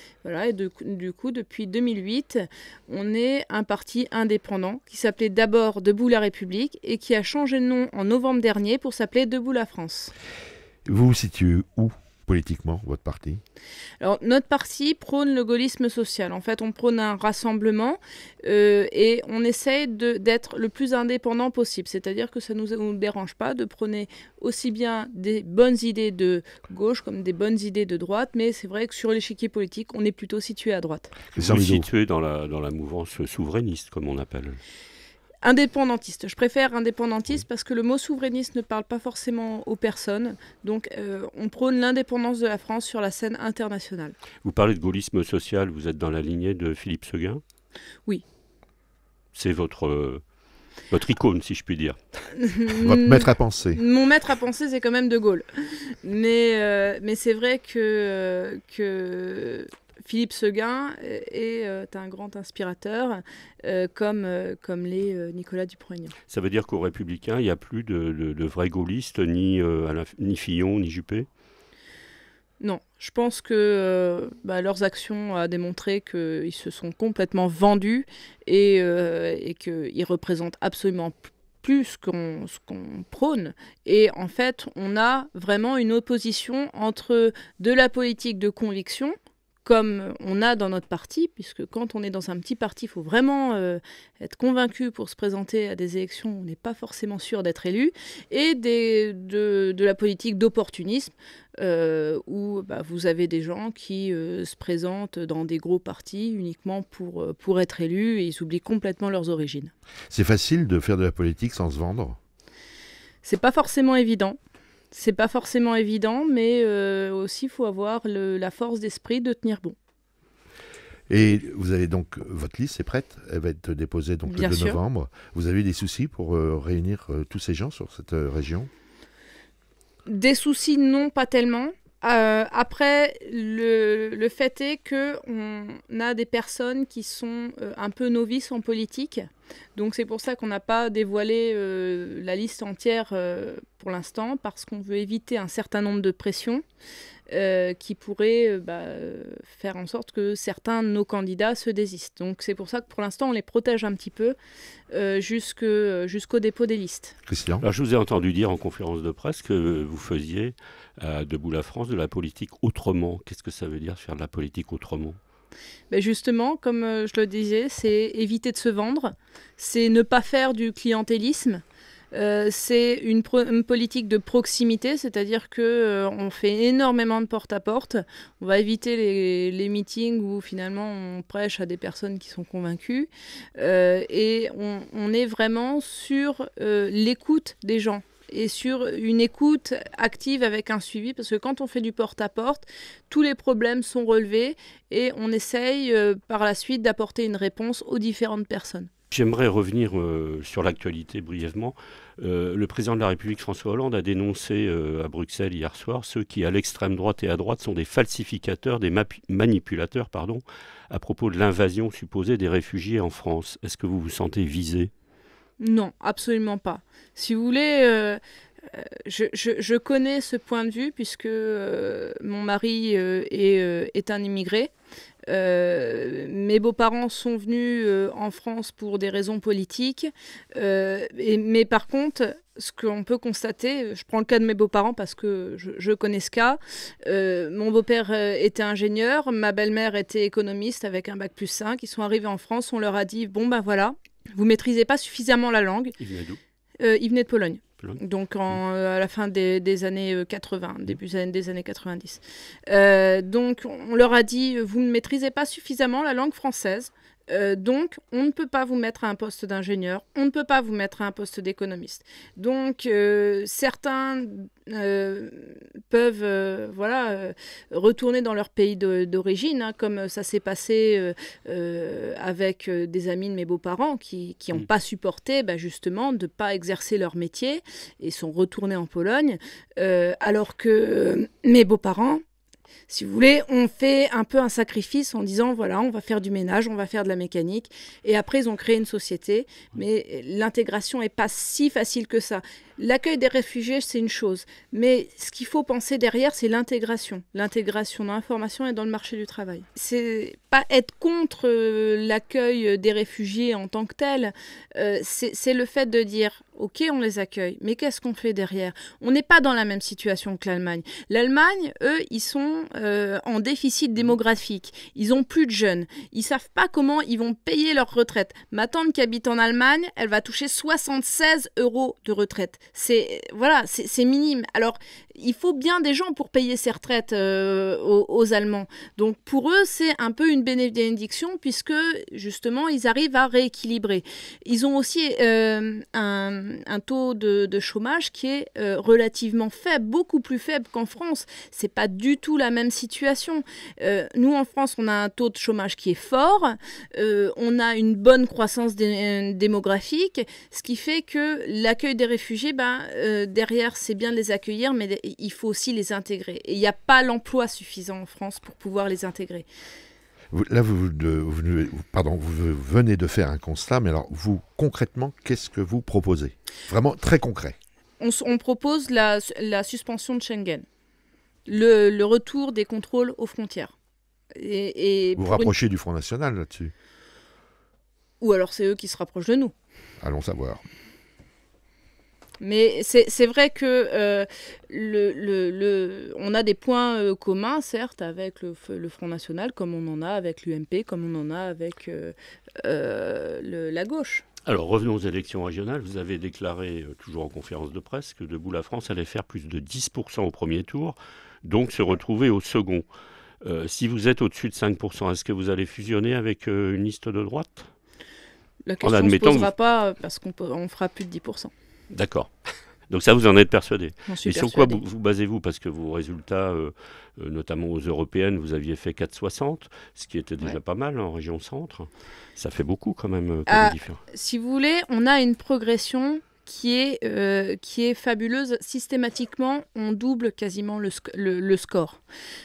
Voilà, et du coup, depuis 2008, on est un parti indépendant qui s'appelait d'abord Debout la République et qui a changé de nom en novembre dernier pour s'appeler Debout la France. Vous vous situez où? Politiquement, votre parti Alors, notre parti prône le gaullisme social. En fait, on prône un rassemblement euh, et on essaye d'être le plus indépendant possible. C'est-à-dire que ça ne nous, dérange pas de prôner aussi bien des bonnes idées de gauche comme des bonnes idées de droite, mais c'est vrai que sur l'échiquier politique, on est plutôt situé à droite. Vous situé dans la, dans la mouvance souverainiste, comme on appelle Indépendantiste. Je préfère indépendantiste parce que le mot souverainiste ne parle pas forcément aux personnes. Donc euh, on prône l'indépendance de la France sur la scène internationale. Vous parlez de gaullisme social, vous êtes dans la lignée de Philippe Seguin? Oui. C'est votre, euh, votre icône, si je puis dire. votre maître à penser. Mon maître à penser, c'est quand même De Gaulle. Mais, euh, mais c'est vrai que, que Philippe Seguin est, euh, un grand inspirateur, euh, comme, euh, comme l'est Nicolas Dupont-Aignan. Ça veut dire qu'aux Républicains, il n'y a plus de, vrais gaullistes, ni, ni Fillon, ni Juppé? Non, je pense que bah, leurs actions ont démontré qu'ils se sont complètement vendus et, et qu'ils représentent absolument plus ce qu'on prône. Et en fait, on a vraiment une opposition entre de la politique de conviction, comme on a dans notre parti, puisque quand on est dans un petit parti, il faut vraiment euh, être convaincu pour se présenter à des élections, on n'est pas forcément sûr d'être élu, et des, de, la politique d'opportunisme, euh, où bah, vous avez des gens qui euh, se présentent dans des gros partis uniquement pour, pour être élus, et ils oublient complètement leurs origines. C'est facile de faire de la politique sans se vendre? C'est pas forcément évident. C'est pas forcément évident, mais euh, aussi il faut avoir la force d'esprit de tenir bon. Et vous avez donc votre liste est prête, elle va être déposée donc le 2 novembre. Vous avez des soucis pour euh, réunir euh, tous ces gens sur cette région? Des soucis non, pas tellement. après, le, fait est que on a des personnes qui sont un peu novices en politique donc c'est pour ça qu'on n'a pas dévoilé euh, la liste entière euh, pour l'instant, parce qu'on veut éviter un certain nombre de pressions euh, qui pourraient bah, faire en sorte que certains de nos candidats se désistent. Donc c'est pour ça que pour l'instant on les protège un petit peu jusqu'au dépôt des listes. Christian Alors, Je vous ai entendu dire en conférence de presse que vous faisiez à Debout la France de la politique autrement. Qu'est-ce que ça veut dire faire de la politique autrement? Ben justement, comme euh, je le disais, c'est éviter de se vendre, c'est ne pas faire du clientélisme. Euh, c'est une, politique de proximité, c'est-à-dire que euh, on fait énormément de porte-à-porte. On va éviter les, meetings où finalement on prêche à des personnes qui sont convaincues. et on, est vraiment sur l'écoute des gens et sur une écoute active avec un suivi, parce que quand on fait du porte-à-porte, tous les problèmes sont relevés et on essaye euh, par la suite d'apporter une réponse aux différentes personnes. J'aimerais revenir euh, sur l'actualité brièvement. Euh, le président de la République François Hollande a dénoncé à Bruxelles hier soir ceux qui, à l'extrême droite et à droite, sont des falsificateurs, des manipulateurs, pardon, à propos de l'invasion supposée des réfugiés en France. Est-ce que vous vous sentez visé? Non, absolument pas. Si vous voulez, euh, euh, je, connais ce point de vue puisque euh, mon mari est, un immigré. mes beaux-parents sont venus en France pour des raisons politiques. mais par contre, ce qu'on peut constater, je prends le cas de mes beaux-parents parce que je, connais ce cas. mon beau-père était ingénieur, ma belle-mère était économiste avec un bac plus 5. Ils sont arrivés en France, on leur a dit bon ben voilà, vous maîtrisez pas suffisamment la langue. Il venait d'où? Euh, Il venait de Pologne. Donc en, euh, à la fin des, années 80, euh, début des années 90. donc on leur a dit, vous ne maîtrisez pas suffisamment la langue française. Euh, donc, on ne peut pas vous mettre à un poste d'ingénieur, on ne peut pas vous mettre à un poste d'économiste. Donc, euh, certains euh, peuvent voilà, retourner dans leur pays d'origine, hein, comme ça s'est passé avec des amis de mes beaux-parents qui n'ont mm. pas supporté bah, justement de ne pas exercer leur métier et sont retournés en Pologne, alors que mes beaux-parents Si vous voulez, on fait un peu un sacrifice en disant voilà, on va faire du ménage, on va faire de la mécanique. Et après, ils ont créé une société. Mais l'intégration n'est pas si facile que ça. L'accueil des réfugiés, c'est une chose. Mais ce qu'il faut penser derrière, c'est l'intégration. L'intégration dans l'information et dans le marché du travail. C'est pas être contre euh, l'accueil des réfugiés en tant que tel. Euh, c'est le fait de dire ok, on les accueille, mais qu'est-ce qu'on fait derrière? On n'est pas dans la même situation que l'Allemagne. L'Allemagne, eux, ils sont euh, en déficit démographique. Ils ont plus de jeunes. Ils savent pas comment ils vont payer leur retraite. Ma tante qui habite en Allemagne, elle va toucher 76 euros de retraite. C'est voilà, c'est minime. Alors, il faut bien des gens pour payer ces retraites euh, aux, Allemands. Donc, pour eux, c'est un peu une bénédiction puisque justement, ils arrivent à rééquilibrer. Ils ont aussi euh, un un, taux de, chômage qui est euh, relativement faible, beaucoup plus faible qu'en France. C'est pas du tout la même situation. Nous en France, on a un taux de chômage qui est fort, on a une bonne croissance démographique, ce qui fait que l'accueil des réfugiés, ben, derrière, c'est bien de les accueillir, mais il faut aussi les intégrer. Et il n'y a pas l'emploi suffisant en France pour pouvoir les intégrer là, vous, pardon, vous venez de faire un constat, mais alors, vous, concrètement, qu'est-ce que vous proposez? Vraiment très concret. On, propose la, suspension de Schengen, le, retour des contrôles aux frontières. Et, vous rapprochez du Front National là-dessus? Ou alors c'est eux qui se rapprochent de nous. Allons savoir. Mais c'est vrai que euh, le, le, on a des points euh, communs, certes, avec le, le, Front National, comme on en a avec l'UMP, comme on en a avec euh, la gauche. Alors revenons aux élections régionales. Vous avez déclaré, toujours en conférence de presse, que Debout la France allait faire plus de 10% au premier tour, donc se retrouver au second. si vous êtes au-dessus de 5%, est-ce que vous allez fusionner avec une liste de droite? La question ne se posera pas parce qu'on fera plus de 10%. D'accord. Donc ça, vous en êtes persuadé. Mais sur quoi vous, basez-vous? Parce que vos résultats, euh, euh, notamment aux européennes, vous aviez fait 4,60, ce qui était déjà pas mal en région centre. Ça fait beaucoup quand même. Euh, ah, si vous voulez, on a une progression qui est, qui est fabuleuse. Systématiquement, on double quasiment le, le, le score